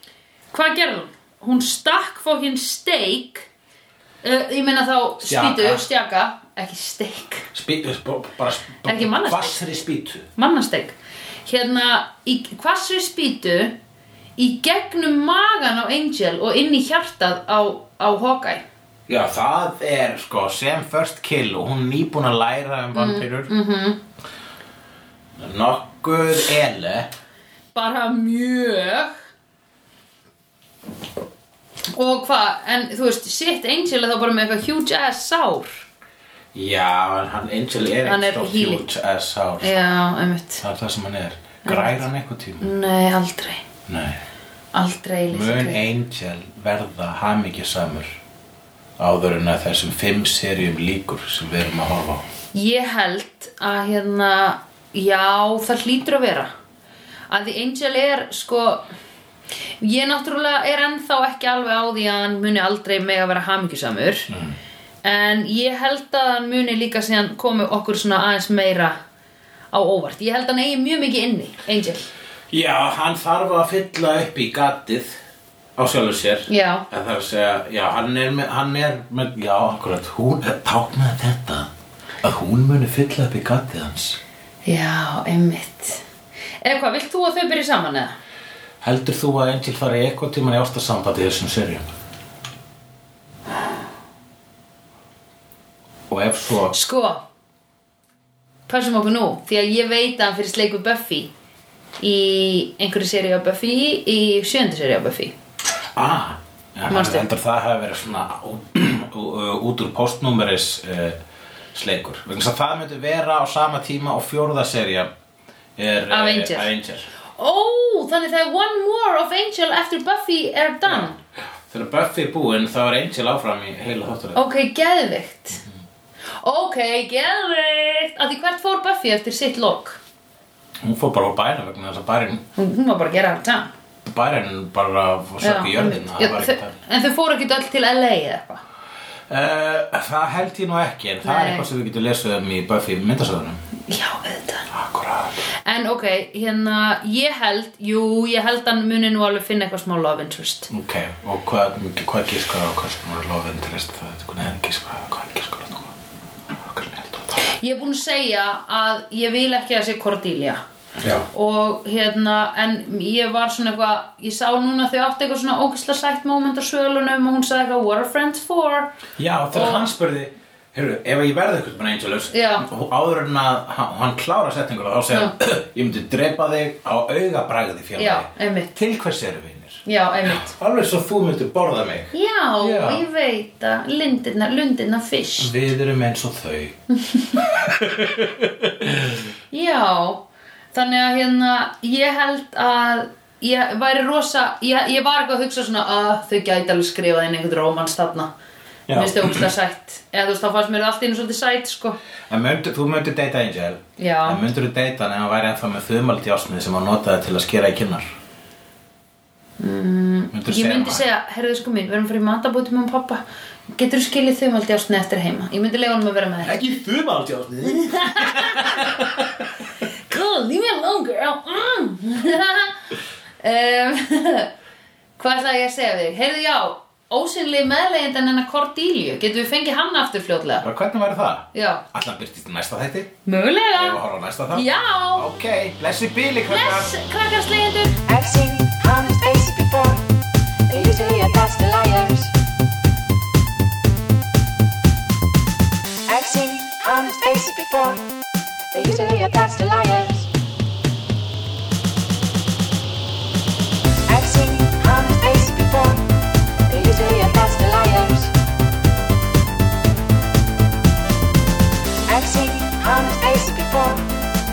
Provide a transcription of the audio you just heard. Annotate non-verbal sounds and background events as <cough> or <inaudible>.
Hvað gerði hún? Hún stakk fókinn steik, uh, ég meina þá Stjaka. spýtu, stjaka, ekki steik. Spýtu, eh, sp- bara Er ekki sp- mannasteg? hvassri spýtu. mannasteg hérna, í hvassri spýtu í gegnum magan á Angel og inn í hjartað á, á Hawkeye Já, það er sko sem first kill og hún er nýbúin að mhm. læra um vampirur. Mm -hmm. Nokkuð ele. bara mjög og hvað, en þú veist, sitt Angel er þá bara með eitthvað huge ass sár Já, en hann Angel er Hann er ekkert stórt healing. huge ass sár já, Mm. einmitt Það er það sem hann er Græðir hann eitthvað tíma? nei, aldrei, Nei aldrei Mun Elizabeth. Angel verða hamingjusamur áður en að þessum fimm seríum líkur sem við erum að horfa á ég held að hérna já, það hlýtur að vera að því Angel er sko ég náttúrulega er ennþá ekki alveg á því að hann muni aldrei mega vera hamingjusamur en ég held að hann muni líka síðan komi okkur svona aðeins meira á óvart, ég held að hann eigi mjög mikið inni Angel, Já, hann þarf að fylla upp í gatið á sjálfur sér já En það er að segja, já, hann er með, hann er með, já, akkurat, hún táknaði þetta að hún muni fylla upp í gatið hans. já, einmitt eða hvað, vilt þú að þau byrja saman eða? Heldur þú að Angel fari eitthvað tíman í ástasambandi í þessum serjum? Og ef svo, Sko Pössum okkur nú Því að ég veit að hann fyrir sleiku Buffy Í einhverju séri á Buffy Í sjöndu séri á Buffy ah, ja, hann Manstu? heldur það hafi verið svona ú- <clears throat> út úr postnúmeris uh, sleikur. Vegna þess að það myndi vera á sama tíma og fjórða serja er Af eh, Angel. af Angel. Ó, þannig það er one more of Angel After Buffy er done Þegar Buffy er búinn þá er Angel áfram í heila þátturinn. Ok, geðvikt Ok, geðvikt Af því hvert fór Buffy eftir sitt lok Hún fór bara á bæra vegna þess að bærin, Hún, hún var bara að gera þetta bærin bara sökk í jörðina, það var ekki það. En þau fóru ekki öll til LA eða eitthvað Uh, það held ég nú ekki, en það er Nei. eitthvað sem við getum lesið um í Buffy myndasöðunum. Já, auðvitað Akkurát. En ok, hérna, ég held, jú, ég held hann muni nú alveg finna eitthvað smá love interest. Ok, og hvað, mikið- hvað gískar á hvað sem voru lofinn til þess það, hvernig er gískar á hvað gískar á það? Hvernig heldur þú það? Ég er búin að segja að ég vil ekki að sé Cordelia. Já. Og hérna, en ég var svona eitthvað, ég sá núna þau átti eitthvað svona ógislega sætt moment á svölunum og hún sagði eitthvað, what are friends for? Já, þegar Og- hann spurði, heyrðu, ef ég verði eitthvað með Angelus, Já. og áður en að hann, hann klára setninguna, þá segir hann, <clears throat> ég myndi drepa þig á augabræði fjöldið. Já, einmitt. Til hvers eru vinir? Já, einmitt. Alveg svo þú myndir borða mig. Já, Já. ég veit að lindirna, lundirna fyrst. Við erum eins og þau Já, þannig að hérna, ég held að ég væri rosa, ég, ég var eitthvað að hugsa svona að þau gæti alveg skrifað inn einhvern rómans þarna. Já. Mér finnst þau ógustlega sætt. Eða þú veist, þá fannst mér allt einu svolítið sætt, sko. En myndir, þú myndir deyta Angel Já. En myndir þú deyta hann ef hann væri ennþá með þumald í ásmið sem hann notaði til að skera í kynnar mm, Myndir Ég myndi segja, herðu sko mín, við erum að fara í matabóti með pappa. Getur þú skilið þau aldrei ástinni eftir heima? Ég myndi lega honum að vera með þér. Ekki þumald í ásmið Cool, leave me alone, girl. <laughs> Mm. um, <laughs> hvað ætlaði ég að segja við þig? Heyrðu, já, ósynlega meðlegjandi en hennar Cordelia. Getum við fengið hann aftur fljótlega? Hvernig væri það? Já. Alla byrtist í næsta þætti Ef að Mögulega. horfa á næsta þátt Já. Ok, blessi bíli krakkar Bless, krakkarsleigjendur. I've seen honest faces before. They're usually a pass the liars. I've seen honest faces before. They're usually a pass the liars.